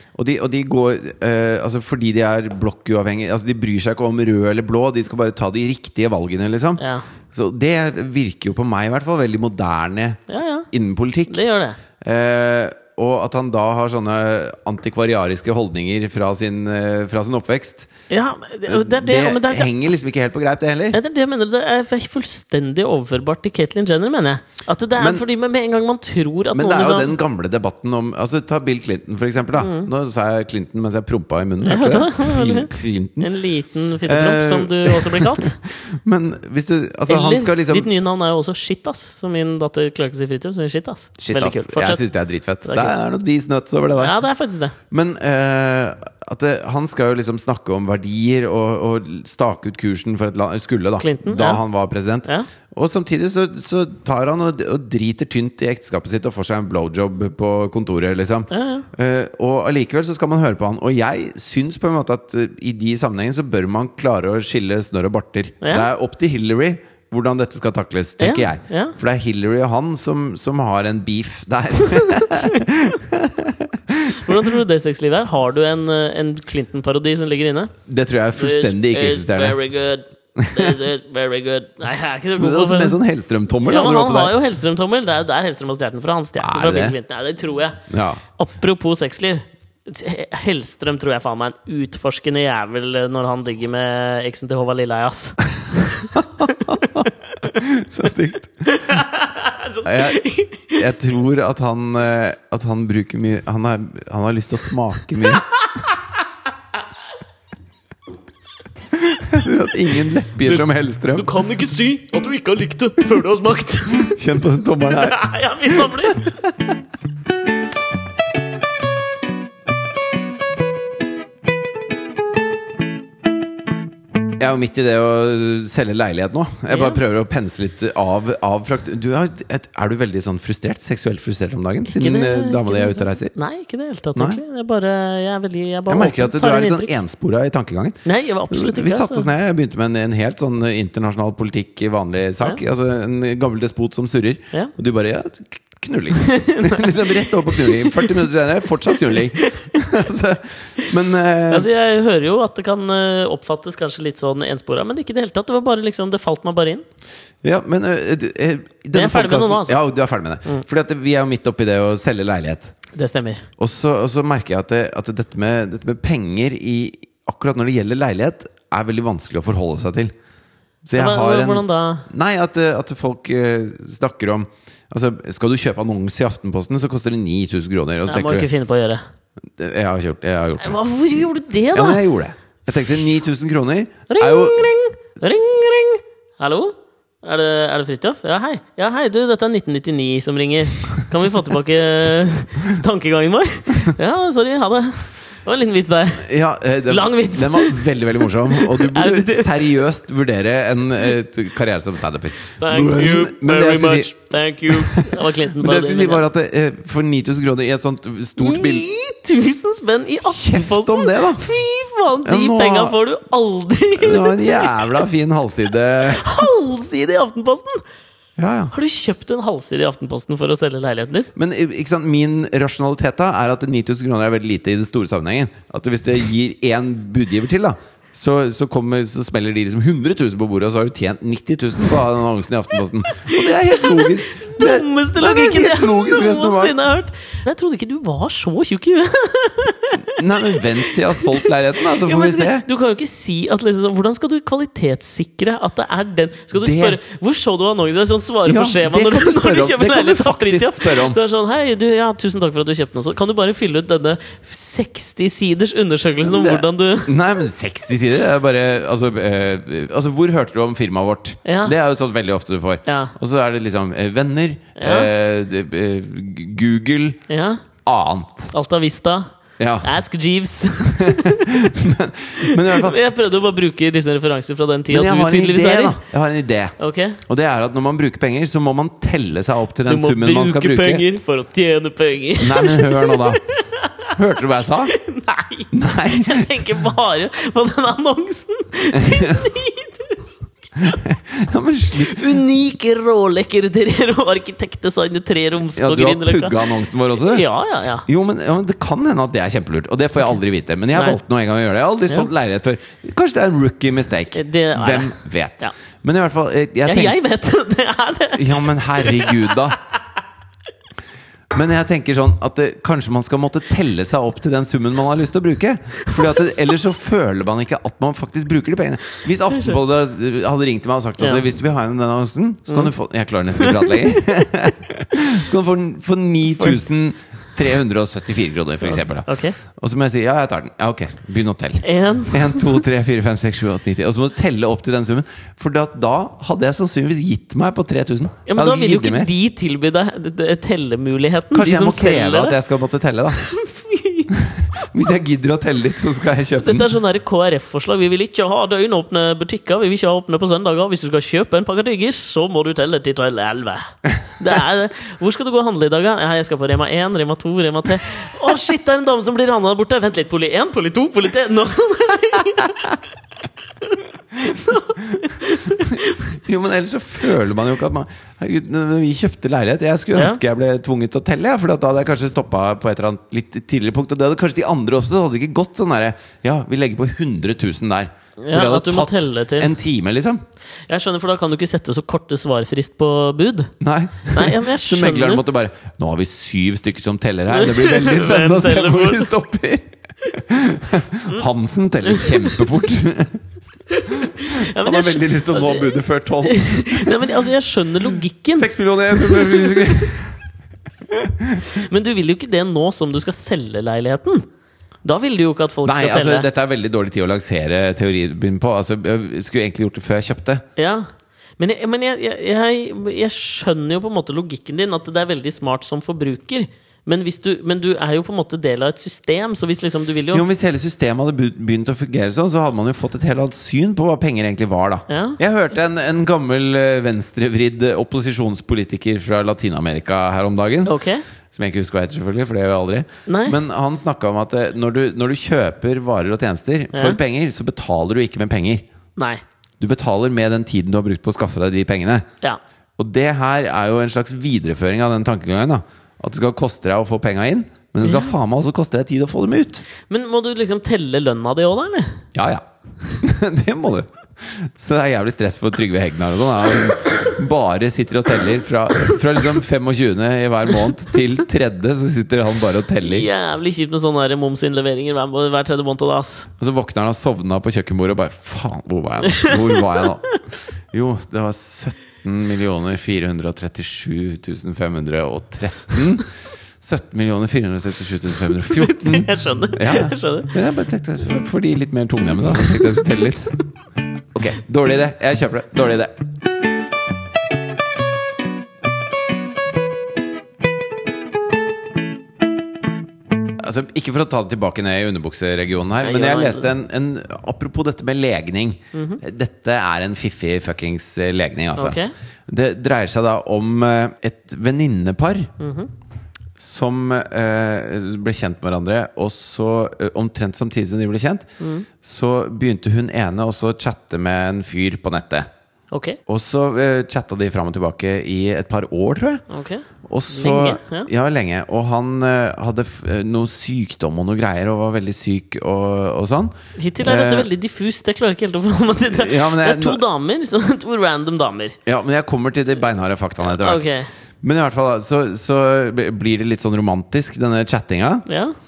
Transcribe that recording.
Og de, og de går eh, altså fordi de er blokkuavhengige. Altså de bryr seg ikke om rød eller blå, de skal bare ta de riktige valgene. liksom Ja. Så det virker jo på meg i hvert fall veldig moderne Ja, ja. innen politikk. Det gjør det. Eh, og at han da har sånne antikvariariske holdninger fra sin, eh, fra sin oppvekst. Ja, men det, det, er det, det, men det, er- henger liksom ikke helt på greip, det heller. Nei, det er det jeg mener. Det er fullstendig overførbart til Caitlyn Jenner, mener jeg. At det er Men- fordi med med en gang man tror at Men noen det er jo liksom- den gamle debatten om altså, Ta Bill Clinton, for eksempel. Da. Mm. Nå sa jeg Clinton mens jeg prompa i munnen. Jeg hørte du hørte det. Clin- Clinton. En liten fittepromp, Eh, som du også blir kalt. Men hvis du Altså, Eller han skal liksom Ditt nye navn er jo også Shit, ass. Som min datter klarer ikke å si fritid. Så hun sier shit, ass. Shit, Veldig ass. kult. Jeg Fortsett. syns det er dritfett. er Det er, noe dis nuts over det der. Ja, det er faktisk det. Men eh, at det, han skal jo liksom snakke om verdier og, og stake ut kursen for et land Skulle, da. Clinton, da ja. han var president. Ja. Og samtidig så, så tar han og, og driter tynt i ekteskapet sitt og får seg en blowjob på kontoret, liksom. Eh, og allikevel så skal man høre på han. Og jeg syns på en måte at eh, i de sammenhengene så bør man klare å skille snørr og barter. Det Ja. er opp til Hillary. Hvordan dette skal takles, tenker Ja, jeg. ja. For det er Hillary og han som, som har en beef der. Hvordan tror du det sexlivet er? Har du en, eh, en Clinton-parodi som ligger inne? Det tror jeg er fullstendig This is ikke-eksisterende. Very good. This is very good. Nei, jeg er ikke så Men god det er på også Med det. sånn Hellstrøm-tommel. Ja, da, men han når du er har på jo Hellstrøm-tommel. Det er jo der Hellstrøm har stjålet den fra. Han stjal den Er fra det Bill det? Clinton. Nei, det tror jeg. der. ja. Apropos sexliv. Hellstrøm tror jeg faen meg er en utforskende jævel eh, når han ligger med eksen til Håvard Lilleheie, ass. Så stygt. Jeg, jeg tror at han eh, At han bruker mye han, er, han har lyst til å smake mye. Jeg tror at ingen lepper som Hellstrøm Du kan ikke si at du ikke har likt det før du har smakt! Kjenn på den tommelen her. Nei, jeg vil samle! Jeg er jo midt i det å selge leilighet nå. Jeg bare Ja. prøver å pense litt av. av frakt. Du har, et, er du veldig sånn frustrert? Seksuelt frustrert om dagen? Siden det- eh, dama ikke di er det. ute og reiser? Nei, ikke i det hele tatt, Nei. egentlig. Jeg, bare, jeg, er veldig, jeg, bare Jeg merker at åpen, du tar er inn litt sånn inntrykk. enspora i tankegangen. Nei, jeg var absolutt ikke Vi satte altså. oss ned, jeg begynte med en, en helt sånn internasjonal politikk i vanlig sak. Altså En gammel despot som surrer. Ja. Og du bare ja, k- knulling. liksom Rett over på knulling. 40 minutter senere, fortsatt knulling. altså, men eh, Altså, jeg hører jo at det kan eh, oppfattes kanskje litt sånn enspora, men ikke i det hele tatt. Det var bare liksom, det falt meg bare inn. Ja, men eh, du, eh, denne er ferdig med det podcasten- nå, altså. Ja, du er ferdig med det. Fordi at vi er jo midt oppi det å selge leilighet. Det stemmer. Og så, og så merker jeg at, det, at dette, med, dette med penger i akkurat når det gjelder leilighet, er veldig vanskelig å forholde seg til. Så jeg Hva- har en hvordan da? Nei, at, eh, at folk eh, snakker om Altså, skal du kjøpe annonse i Aftenposten, så koster det 9000 kroner. Og så Det må du tenker ikke finne på å gjøre. du Jeg har gjort, jeg har gjort det. Hva, hvorfor gjorde du det, Ja, da? men jeg gjorde det. Jeg tenkte 9000 kroner Ring, er jo ring! Ring, ring! Hallo? Er det, er det Fridtjof? Ja, hei. Ja, hei, du, dette er 1999 som ringer. Kan vi få tilbake eh, tankegangen vår? Ja, sorry. Ha det. Det var en liten vits der. ja, eh, den, Lang vits. Den var veldig veldig morsom, og du Er burde det- seriøst vurdere en eh, t- karriere som standuper. Thank you Men very det jeg skulle si- much. Thank you. Det var Clinton. Men det parodien jeg skulle si min, ja. var at eh, For 9000 kroner i et sånt stort bilde 9000 spenn i Kjeft om Aftenposten! det, da! Fy faen, de Ja, nå- penga får du aldri! Det var en jævla fin halvside. Halvside i Aftenposten! Ja, ja. Har du kjøpt en halvside i Aftenposten for å selge leiligheten din? Men eh, ikke sant, min rasjonalitet da er at 9000 kroner er veldig lite i den store sammenhengen. At Hvis det gir én budgiver til, da så, så, kommer, så smeller de liksom 100 000 på bordet, og så har du tjent 90 000 på den annonsen i Aftenposten. Og det er helt logisk. Det- Dummeste Nei, det er logikken jeg helt logisk resonemang. noensinne har hørt! Men jeg trodde ikke du var så tjukk i huet. Nei, men vent til jeg har solgt leiligheten, da, så Ja, får men vi se. skal- Du kan jo ikke si at liksom, Hvordan skal du kvalitetssikre at det er den Skal du Det- spørre Hvor så du annonsen? Sånn svarer Ja, på skjema det når, kan du du- når du spørre om. kjøper Det kan du leilighet av faktisk Fridtjof. spørre om. Så er det sånn Hei, du, ja, tusen takk for at du kjøpte den også. Kan du bare fylle ut denne 60 siders undersøkelsen om Det- hvordan du Nei, men 60 sider det er bare altså, eh, altså, hvor hørte du om firmaet vårt? Ja. Det er jo sånn veldig ofte du får. Ja. Og så er det liksom eh, venner, Ja. eh, det- eh, Google, Ja. annet. Alta Vista. Ja. Ask Jeeves. Men, i hvert fall, Jeg prøvde å bare bruke liksom referanser fra den tida men jeg du har en tydeligvis idé, er i. da. Jeg har en idé. Ok Og det er at når man bruker penger, så må man telle seg opp til Du den må summen man skal bruke bruke. penger for å tjene penger. Nei, men hør nå, da. Hørte du hva jeg sa? Nei! Nei. Jeg tenker bare på den annonsen! Til 9000! Ja, men slutt. Unik rålekkerderer og arkitektdesignet tre roms Ja, på du har Grünerløkka. pugga annonsen vår også? Ja, ja, ja. Jo, men, ja, men Det kan hende at det er kjempelurt, og det får jeg aldri vite. Men jeg Nei. valgte nå en gang å gjøre det. Jeg har aldri solgt leilighet før. Kanskje det er en rookie mistake. Det er det. Hvem vet. Ja. Men i hvert fall eh, jeg ja tenkte, jeg vet det! Det er det! Ja, men herregud, da. Men jeg tenker sånn at det, kanskje man skal måtte telle seg opp til den summen man har lyst til å bruke. Fordi at det, Ellers så føler man ikke at man faktisk bruker de pengene. Hvis Aftenpålet hadde ringt til meg og sagt at Ja. hvis du vil ha en denne annonsen, så kan du få Jeg klarer nesten ikke å prate lenger. Så kan du få den for 9374 kroner, for eksempel. Da. Ok. Og så må jeg si ja, jeg tar den. Ja, ok. Begynn å telle. En 1, 2, 3, 4, 5, 6, 7, 8, 9, 10 Og så må du telle opp til den summen. For da, da hadde jeg sannsynligvis gitt meg på 3000. ja, men Da hadde vil jo gitt det ikke mer. de tilby deg d- d- tellemuligheten. Kanskje de jeg som må kreve selger at det. jeg skal måtte telle, da. Hvis jeg gidder å telle litt, så skal jeg kjøpe Dette den. er sånn her KrF-forslag. Vi vil ikke ha døgnåpne butikker. Vi vil ikke ha åpne på søndager. Hvis du skal kjøpe en pakke tyggis, så må du telle til telle 11. Det er, hvor skal du gå og handle i dag? da? Ja, jeg skal på Rema 1, Rema 2, Rema 3. Å, shit, det er en dame som blir rana der borte. Vent litt. Poli 1, poli 2, poli 3 Nå. Jo, men ellers så føler man jo ikke at man Herregud, når vi kjøpte leilighet. Jeg skulle Ja. ønske jeg ble tvunget til å telle, for da hadde jeg kanskje stoppa på et eller annet litt tidligere punkt. Og det hadde kanskje de andre også, så hadde det ikke gått sånn derre Ja, vi legger på 100 000 der. Ja, For det hadde at du må tatt telle til. en time, liksom. Jeg skjønner, for da kan du ikke sette så korte svarfrist på bud. Nei. Nei, ja, men jeg Så megleren skjønner. måtte bare Nå har vi syv stykker som teller her. Det blir veldig spennende å Hvem se teller hvor fort? vi stopper. Hansen teller kjempefort. Ja, men Han har jeg, veldig lyst til å nå budet før tolv. skj- nei, men, altså, jeg skjønner logikken, Seks millioner! jeg- men du vil jo ikke det nå som du skal selge leiligheten. Da vil du jo ikke at folk Nei, skal telle. altså, dette er veldig dårlig tid å lansere teorien min på. Altså, jeg skulle egentlig gjort det før jeg kjøpte. Ja men, jeg, men jeg, jeg, jeg, jeg skjønner jo på en måte logikken din, at det er veldig smart som forbruker. Men, hvis du, men du er jo på en måte del av et system, så hvis liksom du vil jo, Jo, men Hvis hele systemet hadde be- begynt å fungere sånn, så hadde man jo fått et helt annet syn på hva penger egentlig var. da Ja. Jeg hørte en, en gammel eh, venstrevridd eh, opposisjonspolitiker fra Latin-Amerika her om dagen. Ok? Som jeg ikke husker hva heter, selvfølgelig, for det gjør jeg aldri. Nei. Men han snakka om at eh, når du, når du kjøper varer og tjenester for Ja. penger, så betaler du ikke med penger. Nei. Du betaler med den tiden du har brukt på å skaffe deg de pengene. Ja. Og det her er jo en slags videreføring av den tankegangen. da At det skal koste deg å få penga inn, men det skal faen meg også koste deg tid å få dem ut. Men må du liksom telle lønna di òg, da? eller? Ja, ja. det må du. Så det er jævlig stress for Trygve Hegnar og sånn. er jo Bare sitter og teller fra, fra liksom 25. i hver måned til 3. så sitter han bare og teller. Jævlig kjipt med sånne her momsinnleveringer hver, hver tredje måned. Da, ass. Og så våkner han og sovna på kjøkkenbordet og bare Faen, hvor var jeg nå? Hvor var jeg nå? Jo, det var 17 437 513. 17 437 514. Jeg skjønner. Mm. Ja. Jeg skjønner. Men jeg bare tenkte for- For de litt mer tungnemme, da. Tenkte jeg skulle telle litt. Ok, dårlig idé. Jeg kjøper det. Dårlig idé. Altså, ikke for å ta det tilbake ned i underbukseregionen her, Nei, men gjør jeg det. leste en, en Apropos dette med legning. Dette er en fiffig fuckings eh, legning, altså. Mhm. Ok. Det dreier seg da om eh, et venninnepar Mhm. som eh, ble kjent med hverandre. Og så, eh, omtrent samtidig som de ble kjent, Mhm. så begynte hun ene også å chatte med en fyr på nettet. Ok. Og så eh, chatta de fram og tilbake i et par år, tror jeg. ok Og så, Lenge, Ja. ja. lenge. Og han eh, hadde f noe sykdom og noe greier og var veldig syk og, og sånn. Hittil er dette Eh, veldig diffust. Jeg klarer ikke helt å forholde meg til det. Ja, men det jeg- er to damer. Så, to random damer. Ja, men jeg kommer til de beinharde faktaene etter hvert. Ok. Men i hvert fall da, så, så blir det litt sånn romantisk, denne chattinga. Ja.